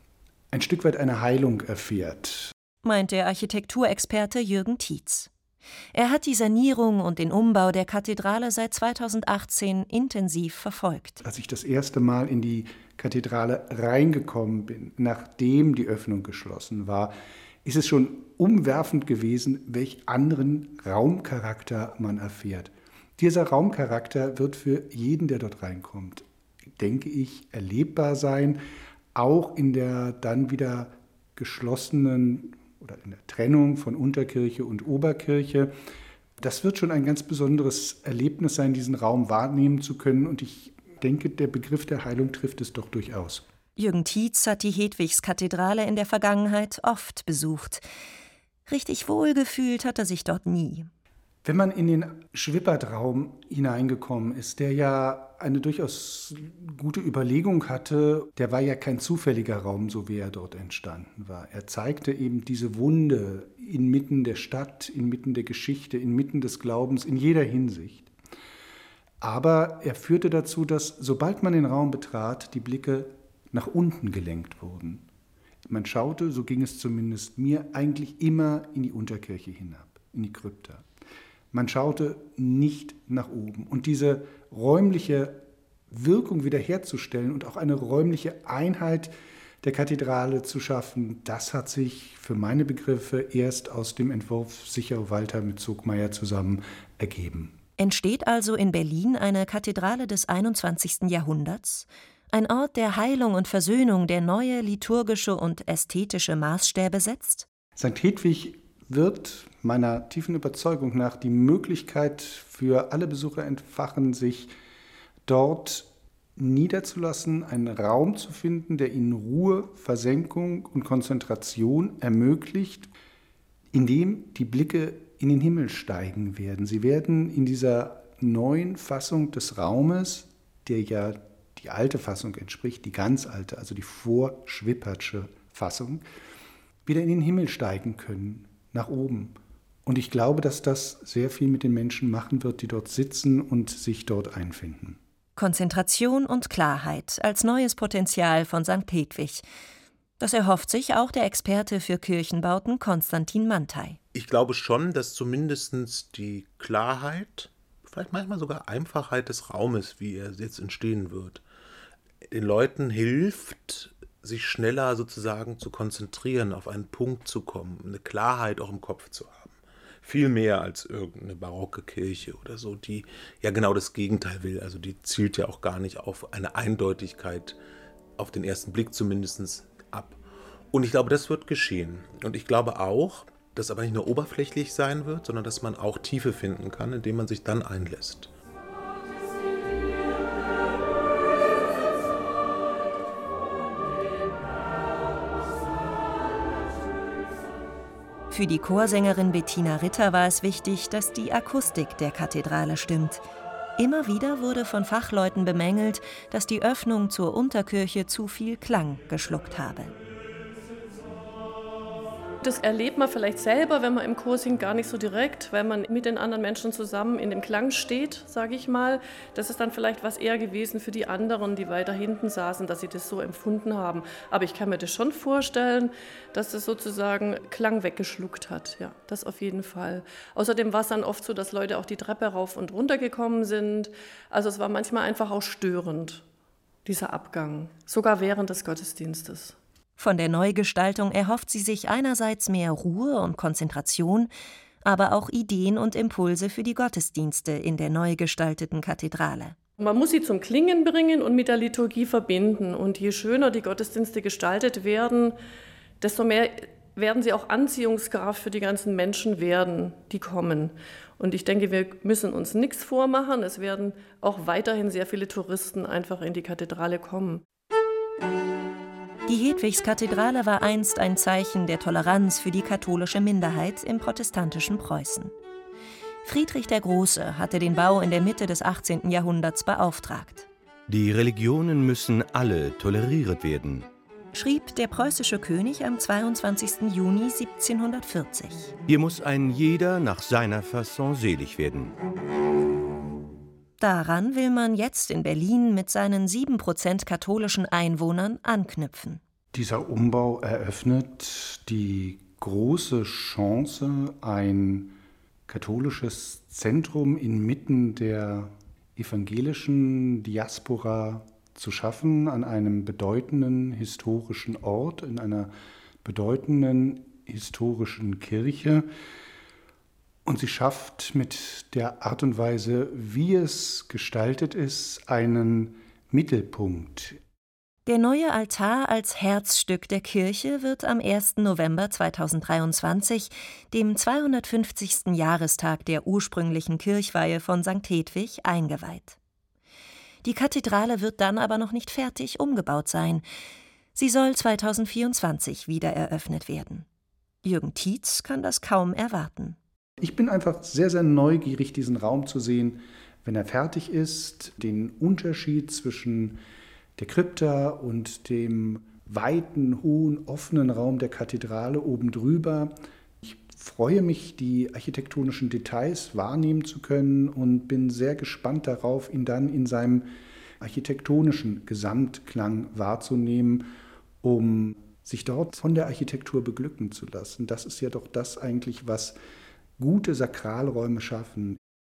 ein Stück weit eine Heilung erfährt. Meint der Architekturexperte Jürgen Tietz. Er hat die Sanierung und den Umbau der Kathedrale seit 2018 intensiv verfolgt. Als ich das erste Mal in die Kathedrale reingekommen bin, nachdem die Öffnung geschlossen war, ist es schon umwerfend gewesen, welch anderen Raumcharakter man erfährt. Dieser Raumcharakter wird für jeden, der dort reinkommt, denke ich, erlebbar sein, auch in der dann wieder geschlossenen oder in der Trennung von Unterkirche und Oberkirche. Das wird schon ein ganz besonderes Erlebnis sein, diesen Raum wahrnehmen zu können. Und ich denke, der Begriff der Heilung trifft es doch durchaus. Jürgen Tietz hat die Hedwigskathedrale in der Vergangenheit oft besucht. Richtig wohlgefühlt hat er sich dort nie. Wenn man in den Schwippertraum hineingekommen ist, der ja eine durchaus gute Überlegung hatte, der war ja kein zufälliger Raum, so wie er dort entstanden war. Er zeigte eben diese Wunde inmitten der Stadt, inmitten der Geschichte, inmitten des Glaubens, in jeder Hinsicht. Aber er führte dazu, dass sobald man den Raum betrat, die Blicke nach unten gelenkt wurden. Man schaute, so ging es zumindest mir, eigentlich immer in die Unterkirche hinab, in die Krypta. Man schaute nicht nach oben. Und diese räumliche Wirkung wiederherzustellen und auch eine räumliche Einheit der Kathedrale zu schaffen, das hat sich für meine Begriffe erst aus dem Entwurf Sicher Walter mit Zogmeier zusammen ergeben. Entsteht also in Berlin eine Kathedrale des 21. Jahrhunderts? Ein Ort der Heilung und Versöhnung, der neue liturgische und ästhetische Maßstäbe setzt? St. Hedwig wird meiner tiefen Überzeugung nach die Möglichkeit für alle Besucher entfachen, sich dort niederzulassen, einen Raum zu finden, der ihnen Ruhe, Versenkung und Konzentration ermöglicht, in dem die Blicke in den Himmel steigen werden. Sie werden in dieser neuen Fassung des Raumes, der ja die alte Fassung entspricht, die ganz alte, also die vorschwippertsche Fassung, wieder in den Himmel steigen können, nach oben. Und ich glaube, dass das sehr viel mit den Menschen machen wird, die dort sitzen und sich dort einfinden. Konzentration und Klarheit als neues Potenzial von St. Hedwig. Das erhofft sich auch der Experte für Kirchenbauten Konstantin Mantei. Ich glaube schon, dass zumindest die Klarheit, vielleicht manchmal sogar Einfachheit des Raumes, wie er jetzt entstehen wird, den Leuten hilft, sich schneller sozusagen zu konzentrieren, auf einen Punkt zu kommen, eine Klarheit auch im Kopf zu haben. Viel mehr als irgendeine barocke Kirche oder so, die ja genau das Gegenteil will. Also die zielt ja auch gar nicht auf eine Eindeutigkeit, auf den ersten Blick zumindest ab. Und ich glaube, das wird geschehen. Und ich glaube auch, dass aber nicht nur oberflächlich sein wird, sondern dass man auch Tiefe finden kann, indem man sich dann einlässt. Für die Chorsängerin Bettina Ritter war es wichtig, dass die Akustik der Kathedrale stimmt. Immer wieder wurde von Fachleuten bemängelt, dass die Öffnung zur Unterkirche zu viel Klang geschluckt habe. Das erlebt man vielleicht selber, wenn man im Chor singt, gar nicht so direkt, weil man mit den anderen Menschen zusammen in dem Klang steht, sage ich mal. Das ist dann vielleicht was eher gewesen für die anderen, die weiter hinten saßen, dass sie das so empfunden haben. Aber ich kann mir das schon vorstellen, dass es sozusagen Klang weggeschluckt hat. Ja, das auf jeden Fall. Außerdem war es dann oft so, dass Leute auch die Treppe rauf und runter gekommen sind. Also es war manchmal einfach auch störend, dieser Abgang, sogar während des Gottesdienstes. Von der Neugestaltung erhofft sie sich einerseits mehr Ruhe und Konzentration, aber auch Ideen und Impulse für die Gottesdienste in der neu gestalteten Kathedrale. Man muss sie zum Klingen bringen und mit der Liturgie verbinden. Und je schöner die Gottesdienste gestaltet werden, desto mehr werden sie auch Anziehungskraft für die ganzen Menschen werden, die kommen. Und ich denke, wir müssen uns nichts vormachen. Es werden auch weiterhin sehr viele Touristen einfach in die Kathedrale kommen. Die Hedwigskathedrale war einst ein Zeichen der Toleranz für die katholische Minderheit im protestantischen Preußen. Friedrich der Große hatte den Bau in der Mitte des 18. Jahrhunderts beauftragt. Die Religionen müssen alle toleriert werden, schrieb der preußische König am 22. Juni 1740. Hier muss ein jeder nach seiner Fasson selig werden. Daran will man jetzt in Berlin mit seinen 7% katholischen Einwohnern anknüpfen. Dieser Umbau eröffnet die große Chance, ein katholisches Zentrum inmitten der evangelischen Diaspora zu schaffen, an einem bedeutenden historischen Ort, in einer bedeutenden historischen Kirche, und sie schafft mit der Art und Weise, wie es gestaltet ist, einen Mittelpunkt. Der neue Altar als Herzstück der Kirche wird am 1. November 2023, dem 250. Jahrestag der ursprünglichen Kirchweihe von St. Hedwig, eingeweiht. Die Kathedrale wird dann aber noch nicht fertig umgebaut sein. Sie soll 2024 wieder eröffnet werden. Jürgen Tietz kann das kaum erwarten. Ich bin einfach sehr, sehr neugierig, diesen Raum zu sehen, wenn er fertig ist, den Unterschied zwischen der Krypta und dem weiten, hohen, offenen Raum der Kathedrale oben drüber. Ich freue mich, die architektonischen Details wahrnehmen zu können und bin sehr gespannt darauf, ihn dann in seinem architektonischen Gesamtklang wahrzunehmen, um sich dort von der Architektur beglücken zu lassen. Das ist ja doch das eigentlich, was gute Sakralräume schaffen.